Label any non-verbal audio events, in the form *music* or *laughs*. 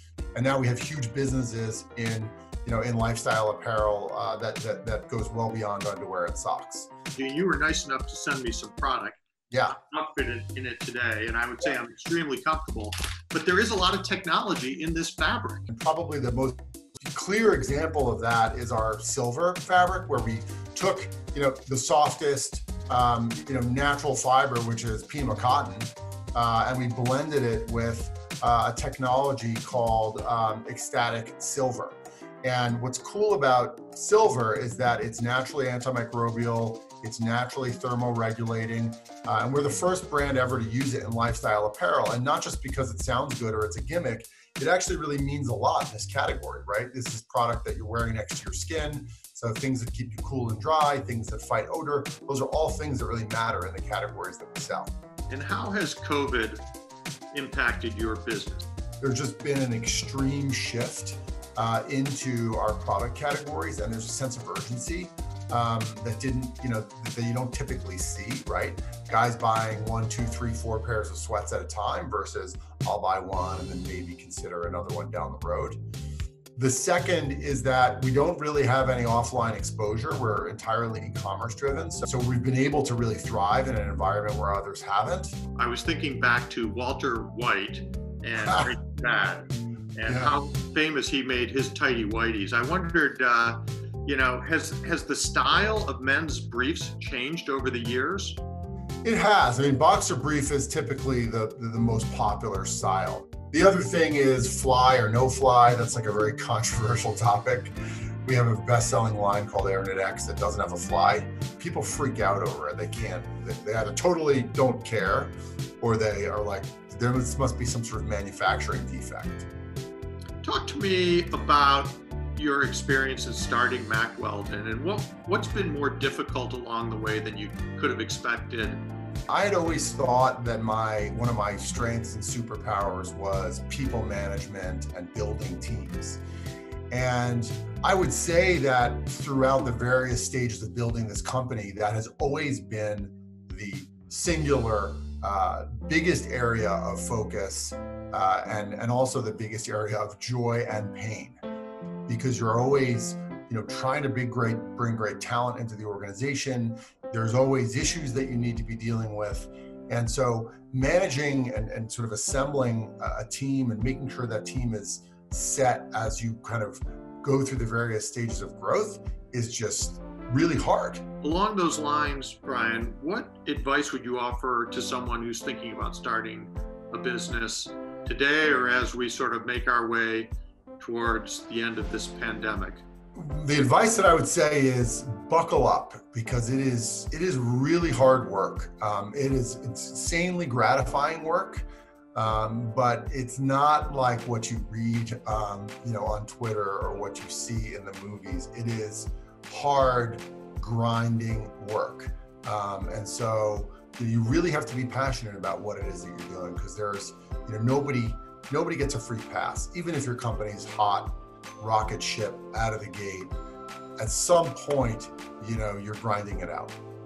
And now we have huge businesses in you know, in lifestyle apparel uh, that, that, that goes well beyond underwear and socks. You were nice enough to send me some product. Yeah. Outfitted in it today, and I would say I'm extremely comfortable. But there is a lot of technology in this fabric. And probably the most clear example of that is our silver fabric, where we took you know the softest um, you know natural fiber, which is Pima cotton, uh, and we blended it with uh, a technology called um, X-Static silver. And what's cool about silver is that it's naturally antimicrobial, it's naturally thermoregulating, uh, and we're the first brand ever to use it in lifestyle apparel. And not just because it sounds good or it's a gimmick, it actually really means a lot in this category, right? This is product that you're wearing next to your skin. So things that keep you cool and dry, things that fight odor, those are all things that really matter in the categories that we sell. And how has COVID impacted your business? There's just been an extreme shift uh, into our product categories, and there's a sense of urgency um, that didn't, you know, that you don't typically see, right? Guys buying one, two, three, four pairs of sweats at a time versus I'll buy one and then maybe consider another one down the road. The second is that we don't really have any offline exposure. We're entirely e-commerce driven. So, so we've been able to really thrive in an environment where others haven't. I was thinking back to Walter White and *laughs* Bad and yeah. how famous he made his tidy whities. I wondered, uh, you know, has has the style of men's briefs changed over the years? It has. I mean, boxer brief is typically the, the, the most popular style. The other thing is fly or no fly. That's like a very *laughs* controversial topic. We have a best-selling line called Airknit X that doesn't have a fly. People freak out over it. They can't. They, they either totally don't care, or they are like, there must be some sort of manufacturing defect. Talk to me about your experience in starting Mack Weldon and what, what's been more difficult along the way than you could have expected? I had always thought that my one of my strengths and superpowers was people management and building teams. And I would say that throughout the various stages of building this company, that has always been the singular uh, biggest area of focus uh, and, and also the biggest area of joy and pain. Because you're always you know trying to bring great bring great talent into the organization. There's always issues that you need to be dealing with. And so managing and, and sort of assembling a team and making sure that team is set as you kind of go through the various stages of growth is just really hard. Along those lines, Brian, what advice would you offer to someone who's thinking about starting a business today or as we sort of make our way towards the end of this pandemic? The advice that I would say is buckle up because it is it is really hard work. Um, it is insanely gratifying work, Um, but it's not like what you read, um, you know, on Twitter or what you see in the movies. It is hard, grinding work, um, and so you really have to be passionate about what it is that you're doing because there's, you know, nobody nobody gets a free pass, even if your company's hot, rocket ship out of the gate. At some point, you know, you're grinding it out.